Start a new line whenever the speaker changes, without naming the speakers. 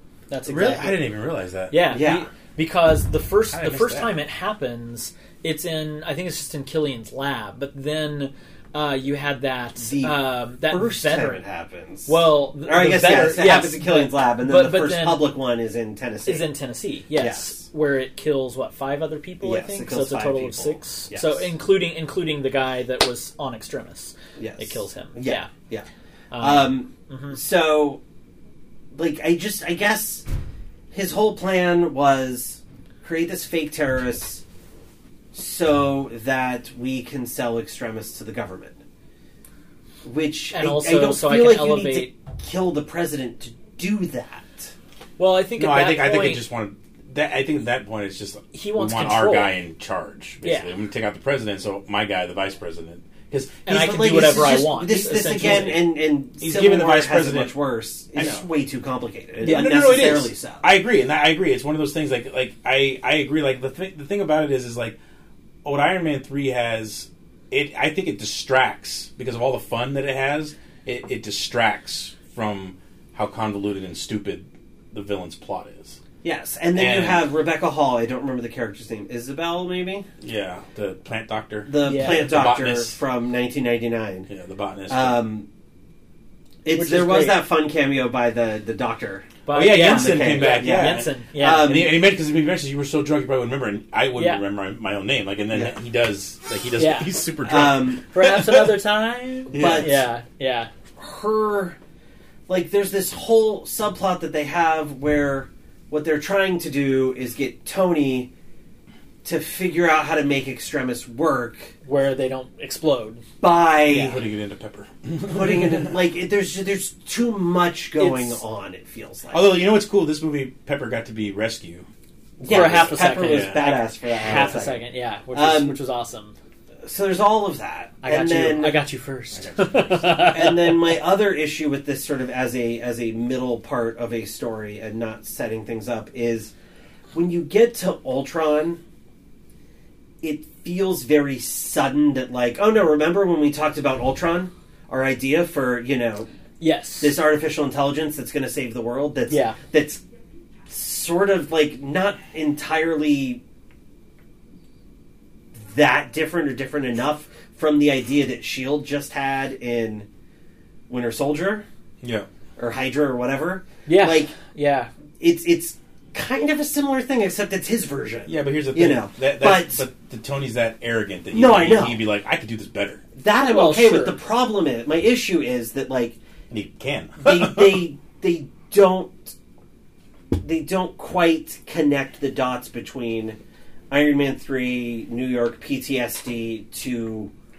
That's
Really,
exactly.
I didn't even realize that.
Yeah,
Yeah.
be- because the first
I
the first
that?
time it happens, it's in I think it's just in Killian's lab, but then uh, you had that
The
um, that
First time it happens.
well, the,
or I guess
veteran-
yes, it
yes,
happens in Killian's
but-
lab, and then
but-
the
but
first
then-
public one is in Tennessee.
is in Tennessee. Yes,
Yes.
where it kills what five other people? I
Yes,
think
it
so. It's a
five
total of six.
Yes.
So including including the guy that was on Extremis.
yes,
It kills him.
Yeah, yeah.
Um,
Um,
mhm.
So, like, I just, I guess his whole plan was create this fake terrorist so that we can sell Extremis to the government. Which
And
I,
also
I don't
so I
feel
can
like you need to kill the president to do that.
well, I think
No,
at
I
that
think I think
point,
it just wanted. That, I think at that point it's just
He wants
we want
control.
our guy in charge. Basically,
Yeah.
I'm going to take out the president, so my guy, the vice president, because
And I can
like,
do whatever
is
I
just-
want,
This, this again, and, and
He's
Civil
giving the
War
vice president-
much worse. It's way too complicated.
Yeah,
no, no, no, it
unnecessarily
is.
so.
I agree, and I agree. It's one of those things. Like, like I, I agree. Like the thing, the thing about it is, is like what Iron Man three has. It, I think it distracts because of all the fun that it has. It, it distracts from how convoluted and stupid the villain's plot is.
Yes, and then you have Rebecca Hall. I don't remember the character's name. Isabel, maybe
Yeah, the plant doctor.
the
Yeah.
plant
The
doctor
botanist.
from 1999.
yeah, the botanist.
Um, it's
Which
there
is
was
great.
that fun cameo by the the doctor.
But,
oh yeah,
yeah,
Yinsen
came back.
yeah,
Yeah,
Yinsen, yeah.
Um,
and he, and he meant because he mentions you were so drunk you probably wouldn't remember, and I wouldn't
Yeah.
remember my own name. Like, and then
Yeah.
he does, like he does,
Yeah.
he's super drunk.
Um,
perhaps another time.
But-
yeah, yeah.
her, like, there's this whole subplot that they have where what they're trying to do is get Tony to figure out how to make Extremis work
Where they don't explode.
by
putting it into Pepper.
putting it in, like it, there's there's too much going
It's-
on. It feels like.
Although you know what's cool, this movie Pepper got to be rescue.
For a half a
Pepper
second.
was
Yeah.
badass for that
Half a second, yeah, which was
Um,
which was awesome.
So there's all of that.
I got
and
you.
then,
I got you first.
and then my other issue with this sort of as a as a middle part of a story and not setting things up is when you get to Ultron, it feels very sudden that like, oh no, remember when we talked about Ultron? Our idea for, you know,
yes.
this artificial intelligence that's gonna save the world that's
Yeah.
that's sort of like not entirely that different or different enough from the idea that Shield just had in Winter Soldier
Yeah.
or Hydra or whatever.
yeah.
Like
yeah.
it's it's kind of a similar thing, except it's his version.
Yeah, but here's the thing.
You
thing.
know,
that, that's,
but-
but, the Tony's that arrogant that
No,
he,
I know.
he'd be like, I could do this better,
That I'm
Well,
okay
sure.
with. The problem is my issue is that like
and he can.
they they they don't they don't quite connect the dots between Iron Man three, New York PTSD to